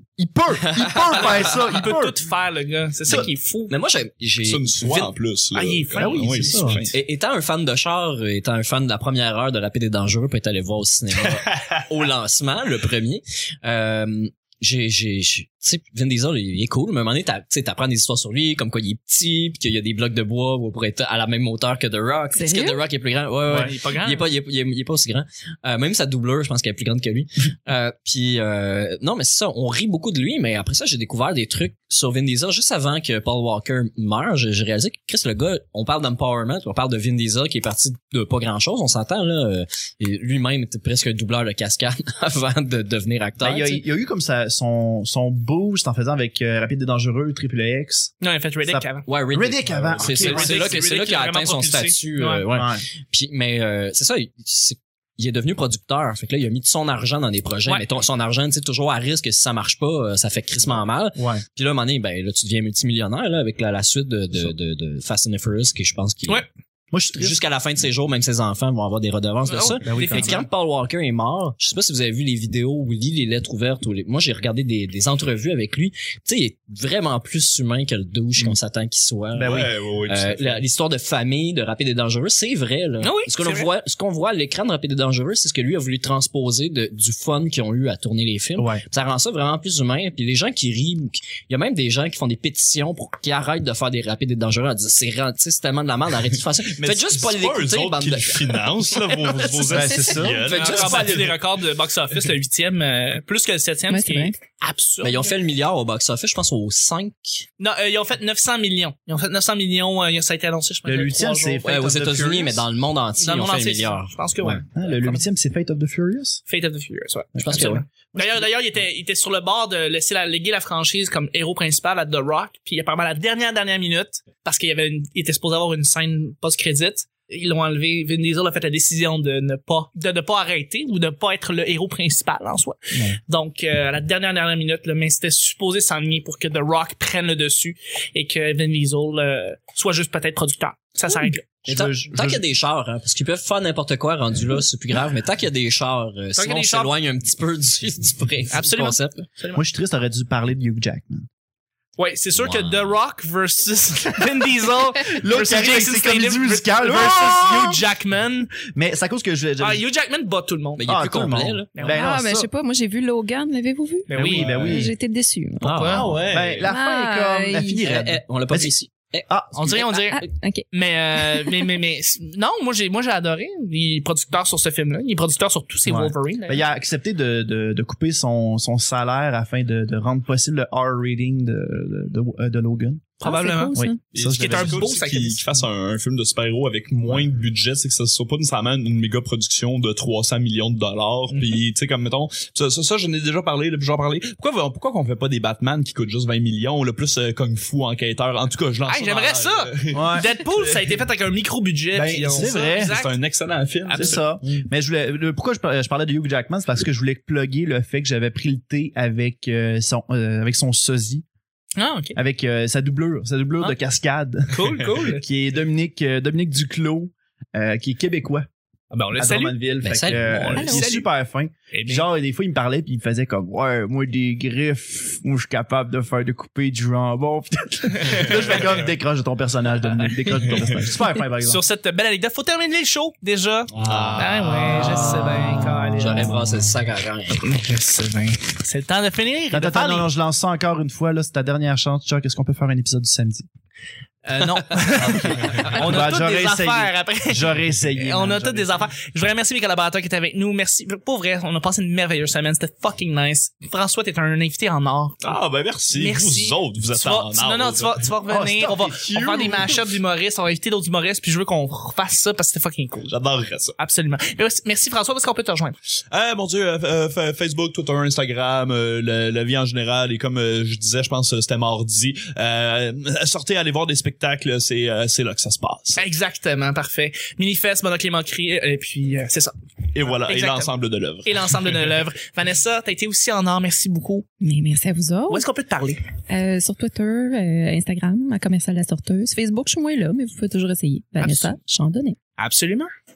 Il peut, il peut faire ça, il Il peut peut. tout faire, le gars. C'est Ah. ça Ça- qui est fou. Mais moi, j'ai, j'ai- C'est une soie Vin- en plus. là. Ah, il est fin, Ah oui, c'est ça. il est fin. Et- Étant un fan de char, euh, étant un fan de la première heure de La paix des dangereux, peut être allé voir au cinéma au lancement, le premier. Euh, j'ai, j'ai, j'ai- tu sais, Vin Diesel, il est cool, mais à un moment donné, t'as- tu sais, t'apprends des histoires sur lui, comme quoi il est petit, puis qu'il y a des blocs de bois où il pourrait être à la même hauteur que The Rock. Parce que Sérieux? The Rock est plus grand. Ouais, ouais. Ouais, il est pas grand. Il est pas, il est, il est- il est pas aussi grand. Euh, même sa doubleur, je pense qu'elle est plus grande que lui. Euh, puis euh, non, mais c'est ça. On rit beaucoup de lui, mais après ça, j'ai découvert des trucs sur Vin Diesel juste avant que Paul Walker meure. J'ai j'ai réalisé que Chris, le gars, on parle d'empowerment, on parle de Vin Diesel qui est parti de pas grand chose. On s'entend là. euh, et Lui-même était presque un doubleur de cascade avant de devenir acteur. Ben, il, y a, tu sais. il y a eu comme ça, son, son boost en faisant avec euh, Rapide et Dangereux, Triple X. Non, il a fait Riddick Ça- avant. Ouais, Riddick. Riddick avant. C'est Ok, c'est- Riddick, c'est là que c'est c'est là Riddick qu'il a qui a atteint vraiment son propulsé. statut. euh, ouais. Ouais. Puis, mais euh, c'est ça, il, c'est- il est devenu producteur. Fait que là, il a mis de son argent dans des projets. Ouais. Mais ton- son argent, tu sais, toujours à risque. Si ça marche pas, euh, ça fait crissement mal. Ouais. Puis là, à un moment donné, ben, là, tu deviens multimillionnaire là, avec la, la suite de, de, de, de Fast and the Furious, qui je pense qui Ouais. Moi, je suis triste. jusqu'à la fin de ses jours, même ses enfants vont avoir des redevances de Ah, ça. oui, Ben oui, Fait que quand Paul Walker est mort, je sais pas si vous avez vu les vidéos où il lit les lettres ouvertes. Ou les... Moi, j'ai regardé des, des entrevues avec lui. Tu sais, il est vraiment plus humain que le Mm. douche qu'on s'attend qu'il soit. Ben oui. Ouais, ouais, ouais, tout Euh, ça. la- l'histoire de famille de Rapide et Dangereux, c'est vrai. Là. Ah oui, ce qu'on c'est a vrai. voit, ce qu'on voit à l'écran de Rapide et Dangereux, c'est ce que lui a voulu transposer de, du fun qu'ils ont eu à tourner les films. Ouais. Ça rend ça vraiment plus humain. Puis les gens qui rient, ou qui- il y a même des gens qui font des pétitions pour qu'ils arrêtent de faire des Rapides et Dangereux. en disant, C'est rend- tu sais, c'est tellement de la merde, arrêtez de faire ça. Mais Faites juste c'est pas eux l'écouter, autres bande qui de... le financent, là, vos, vos Ben, c'est ça. assiduels. Il Fait que a juste encore pas battu aller- des records de box-office, le huitième, euh, plus que le septième, Ouais, ce qui c'est vrai. est absurde. Mais ils ont fait le milliard au box-office, je pense, aux 5. Non, euh, ils ont fait 900 millions. Ils ont fait 900 millions, euh, ça a été annoncé, je pense. Le il y a huitième, trois jours. c'est Fate Ouais, aux of the Furious. États-Unis, mais dans le monde entier, Dans le ils ont monde fait le entier, milliard. Je pense que ouais. Hein, le huitième, c'est Fate of the Furious? Fate of the Furious, ouais. Je pense que Absolument. oui. D'ailleurs, d'ailleurs, il était, il était sur le bord de laisser la, léguer la franchise comme héros principal à The Rock, puis apparemment à la dernière dernière minute, parce qu'il y avait, une- il était supposé avoir une scène post-crédit, ils l'ont enlevé. Vin Diesel a fait la décision de ne pas, de ne pas arrêter ou de ne pas être le héros principal en soi. Ouais. Donc euh, à la dernière dernière minute, là, mais c'était supposé s'enligner pour que The Rock prenne le dessus et que Vin Diesel euh, soit juste peut-être producteur. Ça s'arrête là. Mais Je tant veux- je- je- tant qu'il y a des chars, hein, parce qu'ils peuvent faire n'importe quoi rendu là, c'est plus grave, mais tant qu'il y a des chars, qu'il euh, y a sinon des on chars- s'éloigne un petit peu du, du principe, Absolument. du concept. Moi, je suis triste, t'aurais dû parler de Hugh Jackman. Ouais, c'est sûr que Wow. The Rock versus Vin Diesel L'autre versus qui arrive avec Jason ses Statham comédies musicales. versus Ah! Hugh Jackman. Mais c'est à cause que je. je- Ah, Hugh Jackman bat tout le monde. Mais il est Ah, plus tout le complet, monde. là. Ben Ben non, ah, ben ça- je sais pas. Moi, j'ai vu Logan. L'avez-vous vu? Ben oui, ben Euh, oui. J'ai été déçue. moi. Ah ouais. Ben, la fin est comme. La Aïe. fille est Eh, raide. eh, on l'a pas Vas-y. dit ici. Ah, On dirait, on dirait. Ah, OK. Mais, euh, mais, mais, mais, non, moi, j'ai, moi, j'ai adoré. Il est producteur sur ce film-là. Il est producteur sur tous ces Ouais. Wolverine. Ben, il a accepté de, de, de couper son, son salaire afin de, de rendre possible le R-rating de, de, de, euh, de Logan. Probablement. Ah, c'est cool, Ça, ce je qui est l'avais un vu. beau c'est qu'il qu'il fasse un, un film de super-héros avec moins de budget, c'est que ce soit pas nécessairement une méga production de 300 millions de dollars. Mhm. Puis tu sais comme mettons, ça, ça, ça, j'en ai déjà parlé, là, puis j'en parlais. Pourquoi pourquoi qu'on fait pas des Batman qui coûtent juste 20 millions, le plus euh, Kung Fu enquêteur. En tout cas, je lance. Hey, dans j'aimerais l'air, ça! euh, Ouais. Deadpool, ça a été fait avec un micro-budget. Ben, puis on- c'est vrai. Exact. C'est un excellent film. C'est ça. Mais je voulais, le- pourquoi je, par- je parlais de Hugh Jackman, c'est parce que je voulais plugger le fait que j'avais pris le thé avec euh, son euh, avec son sosie, Ah, ok. avec euh, sa doublure, sa doublure Ah. de cascade, Cool, cool. qui est Dominique euh, Dominique Duclos, euh, qui est québécois Ah, ben, on le à salue. Drummondville. Ben, Fait que, salut. euh, On le il est salue. super fin. Eh bien, Genre, des fois, il me parlait puis il me faisait comme, ouais, moi, des griffes, moi, je suis capable de faire de couper du jambon. Puis tout. là, je fais comme, décroche de ton personnage, Dominique, décroche de ton personnage. Super fin, par exemple. sur cette belle anecdote, faut terminer le show, déjà. Ah, Ben ouais, je sais bien, Colin. J'aurais brassé le sac à rien. C'est le temps de finir. et de Attends, attends, parler. non, non, je lance ça encore une fois, là, c'est ta dernière chance, Chuck. Est-ce qu'on peut faire un épisode du samedi? Euh, non. on a Ben, toutes j'aurais des essayé. affaires après. J'aurais essayé. on man, a j'aurais toutes des essayé. affaires. Je voudrais remercier mes collaborateurs qui étaient avec nous. Merci. Pour vrai, on a passé une merveilleuse semaine. C'était fucking nice. François, t'es un invité en or. Ah ben merci. Merci. Vous autres, vous êtes Tu vas- en tu- non, non, ordre. tu vas, tu vas revenir. Oh, on va, stop, on va faire des mashups d'humoristes. On va inviter d'autres humoristes. Puis je veux qu'on refasse ça parce que c'était fucking cool. J'adorerais ça. Absolument. Merci, merci François parce qu'on peut te rejoindre. Ah mon dieu, euh, euh, fa- Facebook, Twitter, Instagram, euh, la, la vie en général et comme euh, je disais, je pense euh, c'était mardi. Euh, sortez, allez voir des spectacles, c'est euh, c'est là que ça se passe. Exactement. Parfait. Minifest, Monocle et Moquerie, euh, Et puis, euh, c'est ça. Et voilà, Exactement. et l'ensemble de l'œuvre. Et l'ensemble de l'œuvre. Vanessa, t'as été aussi en or. Merci beaucoup. Mais merci à vous Où autres. est-ce qu'on peut te parler? Euh, sur Twitter, euh, Instagram, à Commercial La Sorteuse. Facebook, je suis moins là, mais vous pouvez toujours essayer. Vanessa Chandonnet. Absolument.